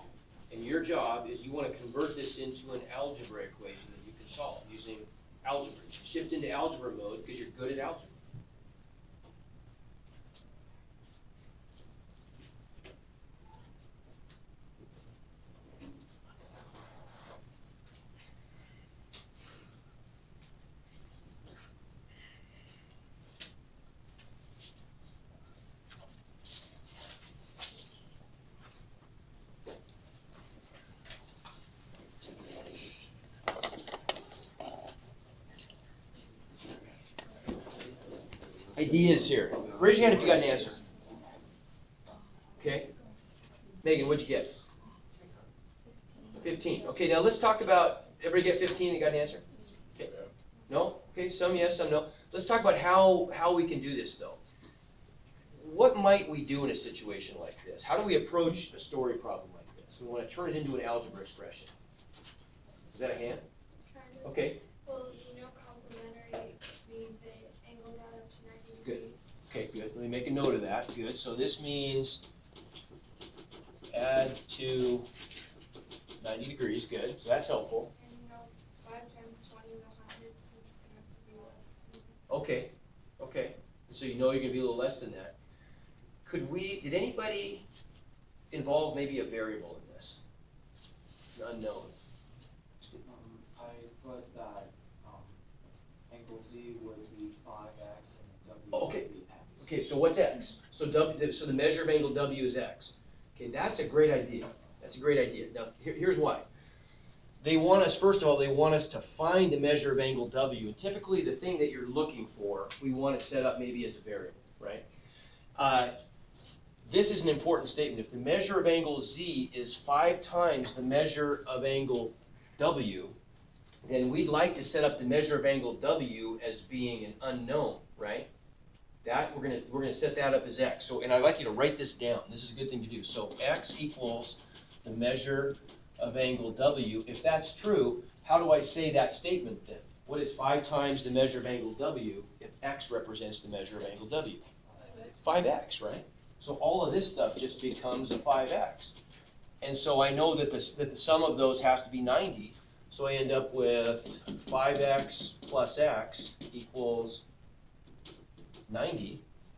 and your job is you wanna convert this into an algebra equation that you can solve using algebra. Shift into algebra mode because you're good at algebra. Ideas here. Raise your hand if you got an answer. Okay. Megan, what'd you get? Fifteen. Okay, now let's talk about, everybody get fifteen that got an answer? Okay. No? Okay, some yes, some no. Let's talk about how, how we can do this though. What might we do in a situation like this? How do we approach a story problem like this? We wanna turn it into an algebra expression. Is that a hand? Okay, Well, you know complementary means that angles add up to ninety Good. degrees. Okay, good. Let me make a note of that. Good. So this means add to ninety degrees. Good. So that's helpful. And you know, five times twenty is a hundred, so it's gonna have to be less. Okay, okay. So you know you're gonna be a little less than that. Could we, did anybody involve maybe a variable in this? An unknown. Um, I put that, um, angle Z would be five X and Oh, W okay. would be. Okay, so what's x? So W, so the measure of angle W is x. Okay, that's a great idea. That's a great idea. Now, here, here's why. They want us, first of all, they want us to find the measure of angle W. And typically, the thing that you're looking for, we want to set up maybe as a variable, right? Uh, this is an important statement. If the measure of angle Z is five times the measure of angle W, then we'd like to set up the measure of angle W as being an unknown, right? That, we're gonna, we're gonna set that up as X. So, and I'd like you to write this down. This is a good thing to do. So X equals the measure of angle W. If that's true, how do I say that statement then? What is five times the measure of angle W if X represents the measure of angle W? Five X, right? So all of this stuff just becomes a five X. And so I know that the, that the sum of those has to be ninety, so I end up with five X plus X equals ninety.